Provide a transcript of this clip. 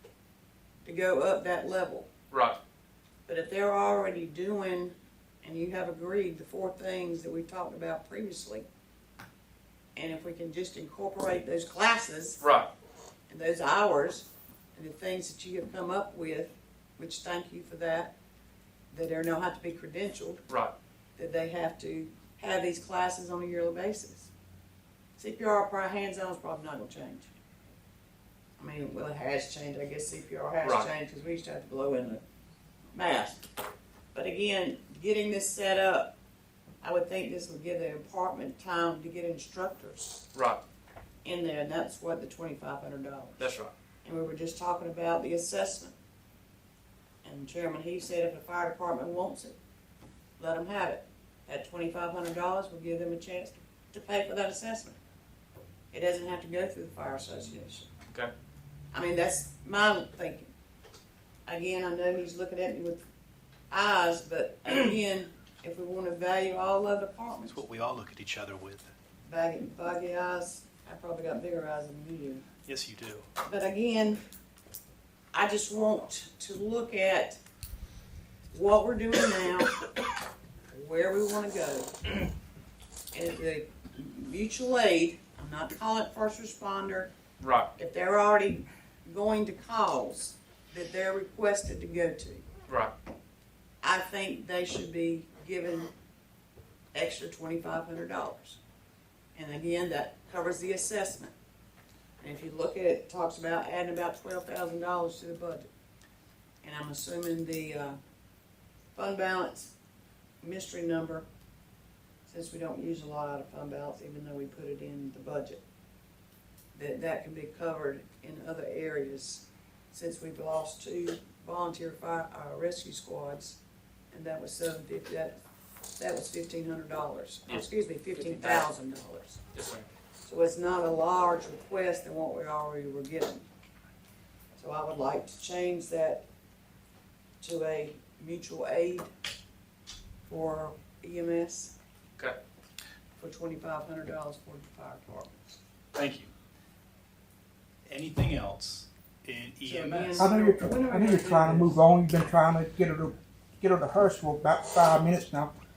to go up that level. Right. But if they're already doing, and you have agreed, the four things that we talked about previously, and if we can just incorporate those classes Right. and those hours and the things that you have come up with, which thank you for that, that they now have to be credentialed, Right. that they have to have these classes on a yearly basis. CPR, probably hands-on is probably not gonna change. I mean, well, it has changed, I guess CPR has Right. changed, because we used to have to blow in the mask. But again, getting this set up, I would think this would give the department time to get instructors Right. in there, and that's what the twenty-five hundred dollars. That's right. And we were just talking about the assessment. And Chairman he said if the fire department wants it, let them have it. That twenty-five hundred dollars will give them a chance to pay for that assessment. It doesn't have to go through the fire association. Okay. I mean, that's my thinking. Again, I know he's looking at me with eyes, but again, if we wanna value all other departments, It's what we all look at each other with. baggy, baggy eyes, I probably got bigger eyes than you do. Yes, you do. But again, I just want to look at what we're doing now, where we wanna go. And the mutual aid, I'm not calling it first responder, Right. if they're already going to calls that they're requested to go to, Right. I think they should be given extra twenty-five hundred dollars. And again, that covers the assessment. And if you look at it, it talks about adding about twelve thousand dollars to the budget. And I'm assuming the, uh, fund balance mystery number, since we don't use a lot out of fund balance, even though we put it in the budget, that that can be covered in other areas, since we've lost two volunteer fire, uh, rescue squads, and that was seven fifty, that, that was fifteen hundred dollars, Yes. excuse me, fifteen thousand dollars. Yes, ma'am. So it's not a large request than what we already were given. So I would like to change that to a mutual aid for EMS. Okay. For twenty-five hundred dollars for the fire department. Thank you. Anything else in E EMS? So I know you're, I know you're trying to move on. You've been trying to get her to get her to hush for about five minutes now.